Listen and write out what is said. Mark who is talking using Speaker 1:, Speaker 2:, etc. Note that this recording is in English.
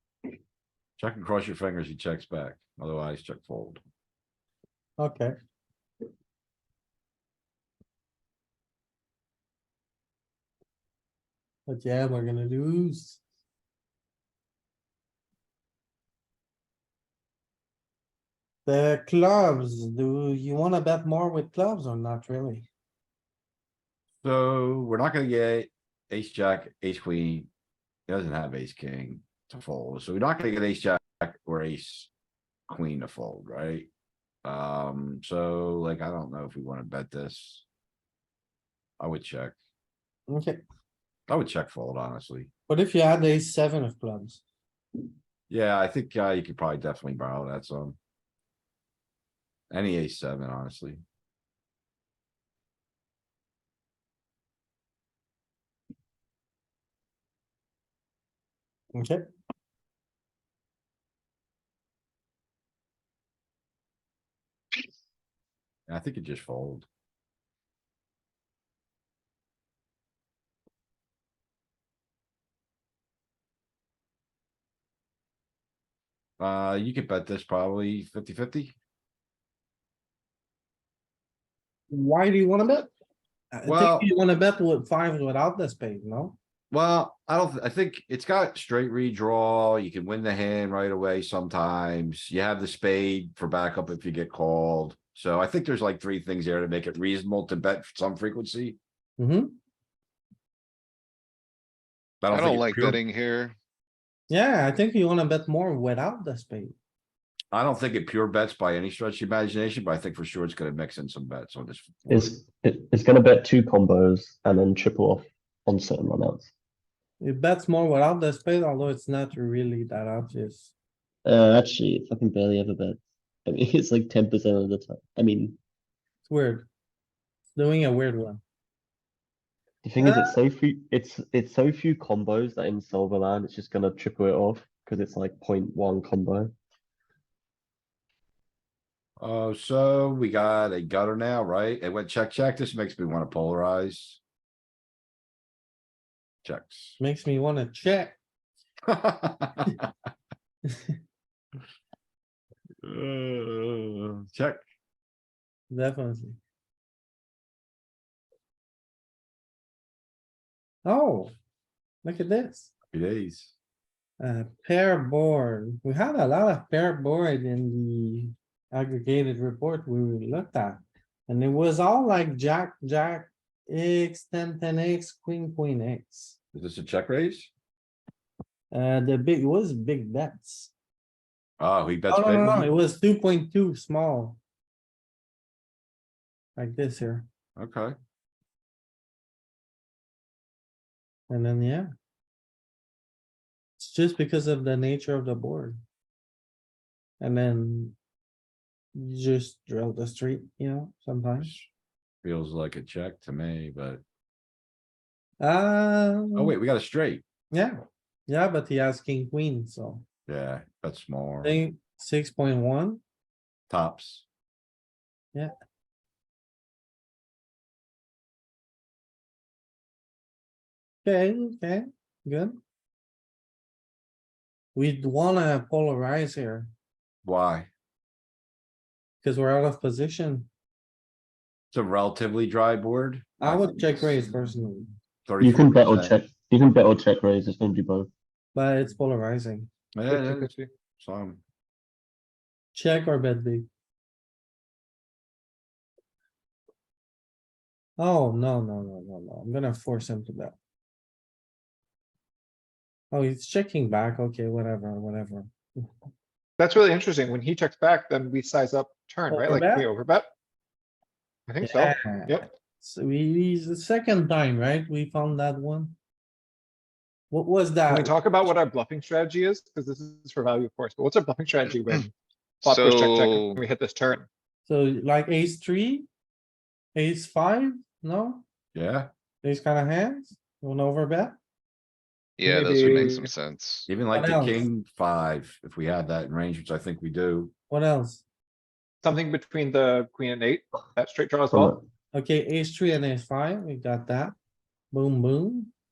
Speaker 1: Check and cross your fingers, he checks back, otherwise check fold.
Speaker 2: Okay, but yeah, we're gonna lose. The clubs, do you wanna bet more with clubs or not really?
Speaker 1: So we're not gonna get ace, jack, ace, queen. He doesn't have ace, king to fold, so we're not gonna get ace, jack or ace, queen to fold, right? Um, so like, I don't know if we wanna bet this. I would check.
Speaker 2: Okay,
Speaker 1: I would check fold, honestly.
Speaker 2: what if you had a seven of clubs?
Speaker 1: Yeah, I think, uh, you could probably definitely borrow that some. Any ace seven, honestly.
Speaker 2: Okay,
Speaker 1: I think it just fold. Uh, you could bet this probably 50 50.
Speaker 2: why do you wanna bet? I
Speaker 1: Well-
Speaker 2: think you wanna bet with fives without the spade, no?
Speaker 1: Well, I don't, th- I think it's got straight redraw. You can win the hand right away sometimes. You have the spade for backup if you get called. So I think there's like three things there to make it reasonable to bet some frequency.
Speaker 2: Mm-hmm.
Speaker 1: but
Speaker 3: I
Speaker 1: think
Speaker 3: don't
Speaker 1: it's
Speaker 3: like
Speaker 1: pure-
Speaker 3: betting here.
Speaker 2: Yeah, I think you wanna bet more without the spade.
Speaker 1: I don't think it pure bets by any stretch of the imagination, but I think for sure it's gonna mix in some bets on this. board.
Speaker 4: It's it, it's going to bet two combos and then triple off on certain runouts.
Speaker 2: It bets more without the spade, although it's not really that obvious.
Speaker 4: Uh, actually, it fucking barely ever bet. I mean, it's like ten percent of the time. I mean,
Speaker 2: It's weird. Doing a weird one.
Speaker 4: the thing is, it's so few. It's it's so few combos that in Silverland, it's just going to triple it off because it's like 0.1 combo.
Speaker 1: Oh, so we got a gutter now, right? It went check, check. This makes me wanna polarize. Checks.
Speaker 2: Makes me wanna check.
Speaker 1: Uh, Check.
Speaker 2: Definitely. Oh, look at this.
Speaker 1: It is.
Speaker 2: Uh, pair board. We had a lot of pair board in the aggregated report we looked at. And it was all like jack, jack, X, ten, ten X, queen, queen X.
Speaker 1: Is this a check raise?
Speaker 2: Uh, the big, it was big bets.
Speaker 1: Oh, he bets.
Speaker 2: Oh, no,
Speaker 1: big
Speaker 2: no, no,
Speaker 1: one?
Speaker 2: it was two point two small. Like this here.
Speaker 1: Okay,
Speaker 2: And then, yeah. It's just because of the nature of the board. And then. You just drill the street, you know, sometimes.
Speaker 1: feels like a check to me, but,
Speaker 2: Uh.
Speaker 1: oh wait, we got a straight.
Speaker 2: Yeah, yeah, but he has king, queen, so
Speaker 1: Yeah, that's
Speaker 2: I
Speaker 1: small.
Speaker 2: think six point one,
Speaker 1: Tops.
Speaker 2: okay, okay, good. We'd wanna polarize here,
Speaker 1: Why?
Speaker 2: cause we're out of position.
Speaker 1: It's a relatively dry board.
Speaker 2: I would check raise personally,
Speaker 4: You can bet or
Speaker 1: 34%.
Speaker 4: check. You can bet or check raise. It's going to do both.
Speaker 2: but it's polarizing.
Speaker 1: Yeah, yeah, some.
Speaker 2: Check or bet big. Oh, no, no, no, no, no. I'm gonna force him to bet. Oh, he's checking back. Okay, whatever, whatever.
Speaker 5: That's really interesting. When he checks back, then we size up turn, right? Like we overbet. I think so.
Speaker 2: Yeah.
Speaker 5: Yep.
Speaker 2: Ah, So we, it's the second time, right? We found that one. What was
Speaker 5: Can we
Speaker 2: that?
Speaker 5: talk about what our bluffing strategy is? Because this is for value, of course, but what's our bluffing strategy when flop goes check, check,
Speaker 3: So,
Speaker 5: and we hit this turn?
Speaker 2: So like ace three? Ace five? No?
Speaker 1: Yeah,
Speaker 2: Ace kind of hands? You wanna overbet?
Speaker 3: yeah, those would make some
Speaker 5: Maybe-
Speaker 3: sense.
Speaker 1: even like
Speaker 2: What
Speaker 1: the
Speaker 2: else?
Speaker 1: king five, if we had that in range, which I think we do.
Speaker 2: What else?
Speaker 5: Something between the queen and eight, that straight draw as well.
Speaker 2: Okay, ace three and ace five, we got that. Boom, boom.